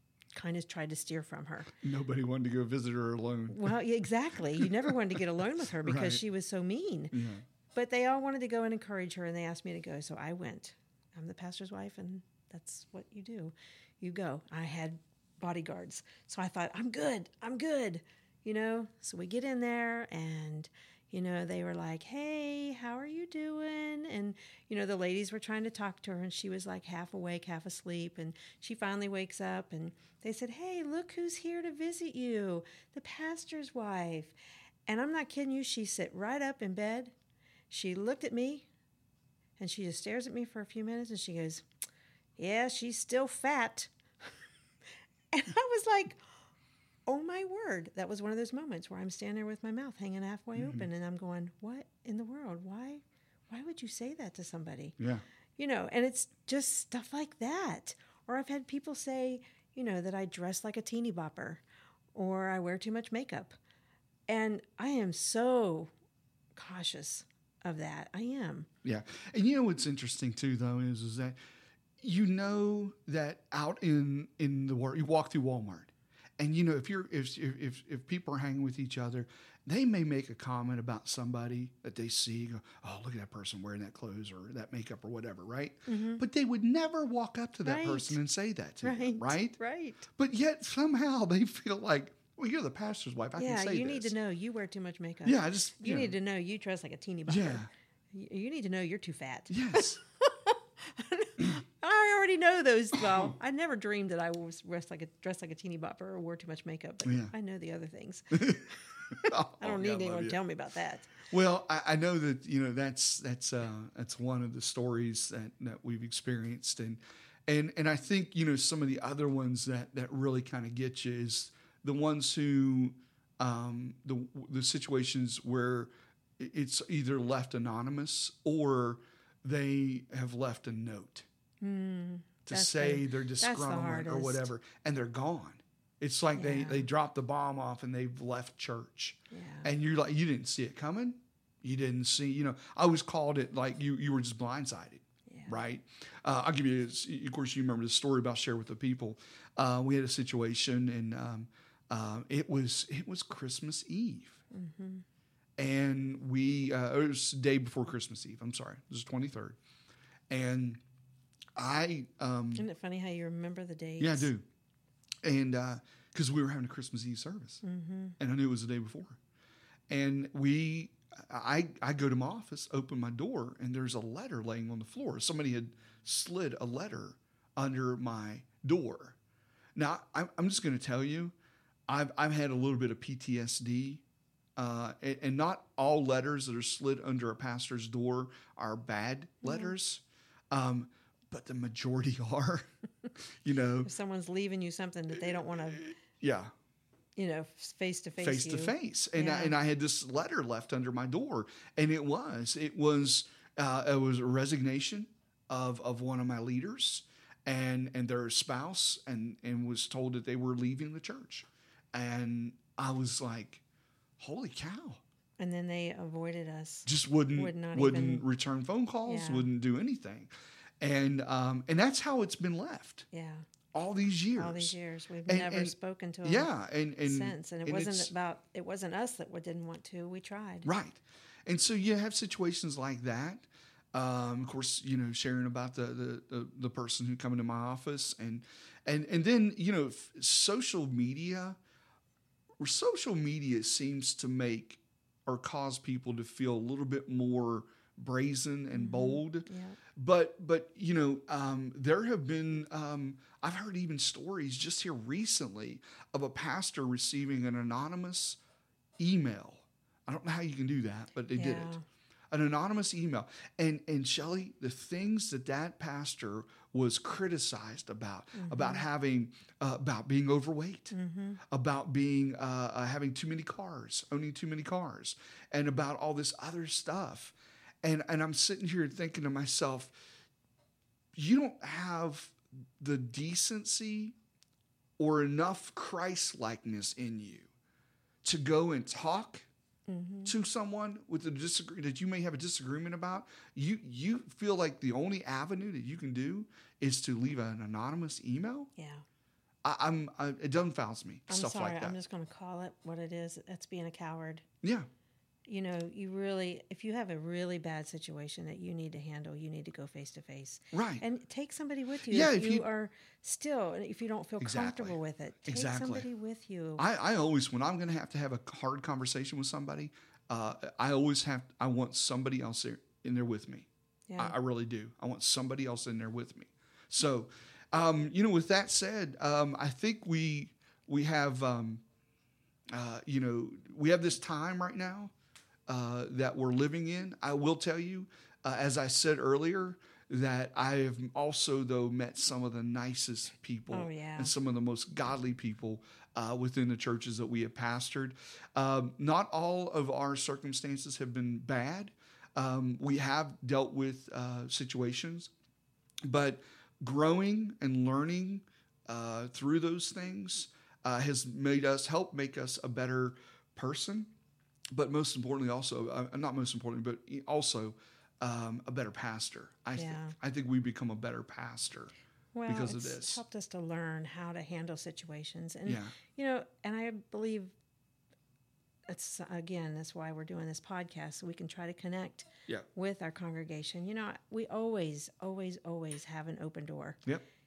kind of tried to steer from her. Nobody wanted to go visit her alone. Well, exactly. You never wanted to get alone with her because Right. she was so mean. Yeah. But they all wanted to go and encourage her, and they asked me to go, so I went. I'm the pastor's wife, and that's what you do. You go. I had bodyguards, so I thought, I'm good. I'm good. You know. So we get in there, and you know they were like, "Hey, how are you doing?" And you know the ladies were trying to talk to her, and she was like half awake, half asleep. And she finally wakes up, and they said, "Hey, look who's here to visit you, the pastor's wife." And I'm not kidding you. She sit right up in bed. She looked at me and she just stares at me for a few minutes and she goes, Yeah, she's still fat. and I was like, Oh my word. That was one of those moments where I'm standing there with my mouth hanging halfway mm-hmm. open and I'm going, What in the world? Why why would you say that to somebody? Yeah. You know, and it's just stuff like that. Or I've had people say, you know, that I dress like a teeny bopper or I wear too much makeup. And I am so cautious of that. I am. Yeah. And you know what's interesting too, though, is is that you know that out in in the world, you walk through Walmart, and you know if you're if if if people are hanging with each other, they may make a comment about somebody that they see. Go, oh, look at that person wearing that clothes or that makeup or whatever, right? But they would never walk up to that Mm-hmm. Right. person and say that to Right. them, right? Right. But yet somehow they feel like, well, you're the pastor's wife. I yeah, can say you this. need to know you wear too much makeup. Yeah, I just You know, need to know you dress like a teeny bopper. Yeah. You you need to know you're too fat. Yes. Already know those. Well, I never dreamed that I was dressed like a dressed like a teeny bopper or wore too much makeup. But Yeah. I know the other things. Oh, I don't need love anyone to tell me about that. Well, I, I know that you know that's that's uh, that's one of the stories that, that we've experienced, and and and I think you know some of the other ones that that really kind of get you is the ones who um, the the situations where it's either left anonymous or they have left a note to say the- their that's the or whatever, and they're gone. It's like they Yeah. they dropped the bomb off and they've left church, Yeah. and you're like you didn't see it coming. You didn't see, you know. I always called it like you you were just blindsided, Yeah. right? Uh, I'll give you, of course, you remember the story about share with the people. Uh, we had a situation, and um, uh, it was it was Christmas Eve, Mm-hmm. and we uh, it was day before Christmas Eve. I'm sorry, it was the 23rd, and I um, Isn't it funny how you remember the dates? yeah I do, and because we were having a Christmas Eve service, Mm-hmm. and I knew it was the day before, and we. I, I go to my office, open my door, and there's a letter laying on the floor. Somebody had slid a letter under my door. Now, I'm, I'm just going to tell you, I've, I've had a little bit of PTSD, uh, and, and not all letters that are slid under a pastor's door are bad letters, um, but the majority are. you know, If someone's leaving you something that they don't want to, yeah, you know, face to face, Face to face, and I, and I had this letter left under my door, and it was it was uh, it was a resignation of of one of my leaders and and their spouse, and and was told that they were leaving the church, and I was like, holy cow. And then they avoided us. just wouldn't Would not wouldn't even- return phone calls, Yeah. wouldn't do anything, and um, and that's how it's been left Yeah. all these years. All these years, we've And- never and- spoken to them Yeah, and and since, and it wasn't about. It wasn't us that didn't want to. We tried. right, and so you have situations like that. Um, of course, you know, sharing about the, the the the person who come into my office, and and and then you know, f- social media, social media seems to make or cause people to feel a little bit more brazen and bold. Yeah. But but you know, um, there have been um, I've heard even stories just here recently of a pastor receiving an anonymous email. I don't know how you can do that, but they did it. An anonymous email, and and Shelley, the things that that pastor was criticized about, about having, uh, about being overweight, about being uh, uh, having too many cars, owning too many cars, and about all this other stuff, and and I'm sitting here thinking to myself, you don't have the decency or enough Christ likeness in you to go and talk mm-hmm. to someone with a disagree that you may have a disagreement about. You you feel like the only avenue that you can do is to leave an anonymous email. Yeah. I, I'm I, it dumbfounds me I'm stuff sorry. like that. I'm just going to call it what it is. That's being a coward. yeah, You know, you really, if you have a really bad situation that you need to handle, you need to go face to face right. and take somebody with you. Yeah, if, if you, you- are still, if you don't feel Exactly. comfortable with it, take Exactly. somebody with you. I, I always when I'm going to have to have a hard conversation with somebody, uh, I always have I want somebody else there in there with me. Yeah. I, I really do. I want somebody else in there with me. So, um, you know, with that said, um, I think we we have um, uh, you know we have this time right now uh, that we're living in. I will tell you, uh, as I said earlier, that I have also though met some of the nicest people Oh, yeah. and some of the most godly people uh, within the churches that we have pastored. Um, not all of our circumstances have been bad. Um, we have dealt with uh, situations, but growing and learning uh, through those things uh, has made us help make us a better person. But most importantly, also uh, not most importantly, but also um, a better pastor. I think Yeah. I think we become a better pastor. well, because of this. helped us to learn how to handle situations. And, Yeah. you know, and I believe that's again, that's why we're doing this podcast, so we can try to connect Yeah. with our congregation. You know, we always, always, always have an open door. Yep.